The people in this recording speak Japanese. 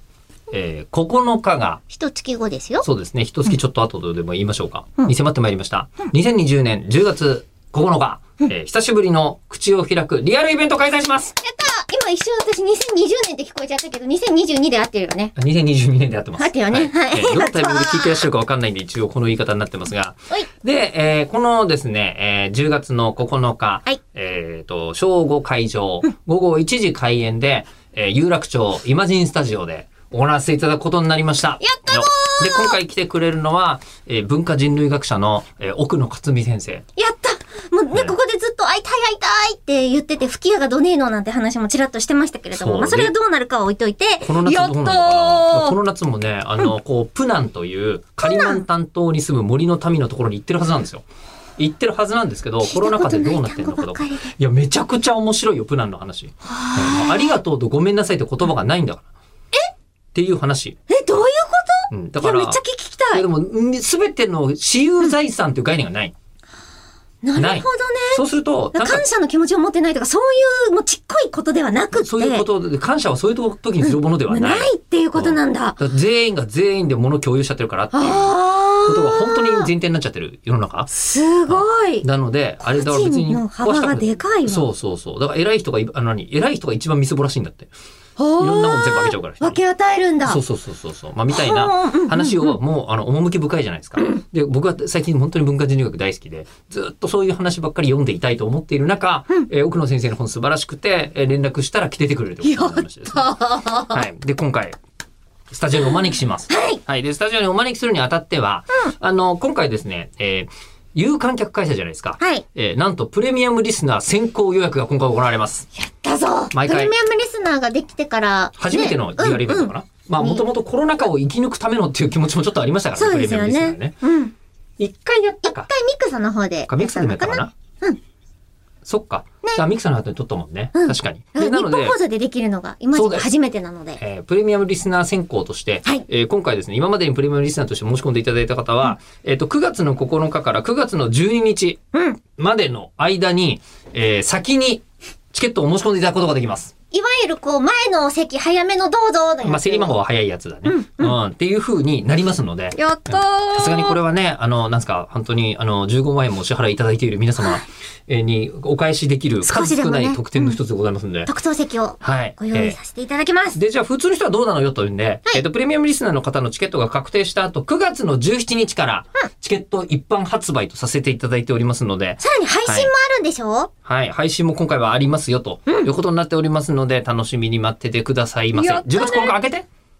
えー9日が、一月後ですよ。そうですね、一月ちょっと後でも言いましょうか。うんに迫ってまいりました。2020年10月9日、えー久しぶりの口を開くリアルイベント開催します今一瞬私2020年って聞こえちゃったけど、2022で合ってるよね。あ !2022 年でやってます。合ってるよねはいはいえーどのタイミングで聞いてらっしゃるかわかんないんで、一応この言い方になってますが。はい。で、えーこのですね、えー10月の9日、はいえっ、と、正午会場、午後1時開演で、えー有楽町イマジンスタジオで行わせていただくことになりました。やったぞで、今回来てくれるのは、えー文化人類学者の、えー奥野克美先生。やったもうね、ねここでずっと会いたい会いたいって言ってて、吹き矢がどねえのなんて話もちらっとしてましたけれどそも、うまあそれがどうなるかは置いといて、この夏やどっうなたのかなこーの夏もね、あの、こう、プナンという、カリマンタン島に住む森の民のところに行ってるはずなんですよ。行ってるはずなんですけど、コロナ禍でどうなってんのかとか。聞いたことない単語ばっかりでいや、めちゃくちゃ面白いよ、プナンの話。うんありがとうとごめんなさいって言葉がないんだから。えっていう話。え、どういうこうん。だといから、や、めっちゃ聞きいやたいで。も、すべての私有財産という概念がない。なるほどそうすると、ね。なんか感、謝の気持ちを持ってないとか、そういう、もうちっこいことではなくって。そういうことで、感謝はそういう時にするものではない。ないっていうことなんだ。だから全員が全員で物を共有しちゃってるからっていうあーことが本当に前提になっちゃってる世の中。すごい。なので、あれだから個別に人の幅がでかいわ。そうそうそう。だから偉い人がい、あの何偉い人が一番みすぼらしいんだって。ほーいろんなもん全部あげちゃうから人に分け与えるんだ。そうそうそうそうそう。まあ、みたいはあなうんうんうん話をもう、あの、趣深いじゃないですか。で、僕は最近本当に文化人類学大好きで、ずっとそういう話ばっかり読んでいたいと思っている中、えー奥野先生の本素晴らしくて、えー連絡したら出てくれるということになりましてですね。はい。で、今回、スタジオにお招きします。はい。で、スタジオにお招きするにあたっては、あの、今回ですね、えー有観客開催じゃないですか。はいえーなんと、プレミアムリスナー先行予約が今回行われます。だぞ。毎回プレミアムリスナーができてから、初めてのねリアルイベントかな。まあ、もともとコロナ禍を生き抜くためのっていう気持ちもちょっとありましたからそうですよプレミアムリスナーね。うん。一回やった一か回。ミクソの方で。かミクさんでもやったかな。うん。そっか。じゃあミクさんの後に撮ったもんね。うん確かに。うんで日なの本で放、送でできるのが、今そ時うです初めてなので。えープレミアムリスナー選考として、はいえー今回ですね、今までにプレミアムリスナーとして申し込んでいただいた方は、えっ、と、9月の9日から9月の12日うん。までの間に、えー先にチケットを申し込んでいただくことができます。いわゆるこう、前のお席、早めのどうぞのやつまあ、競り魔法は早いやつだね。うんうんっていう風になりますので、やったー。さすがにこれはね、あの、なんすか、本当に、あの、15万円もお支払いいただいている皆様えーにお返しできる少し数で少もねない特典の一つでございますんで。特等席をはい。ご用意えさせていただきまーす。で、じゃあ普通の人はどうなのよというんで、えっ、と、プレミアムリスナーの方のチケットが確定した後、9月の17日から、チケット一般発売とさせていただいておりますので、さらに配信もあるんでしょ、はい、配信も今回はありますよと、いうことになっておりますので、楽しみに待っててくださいませ。やったね10月9日開けてプレミアムリ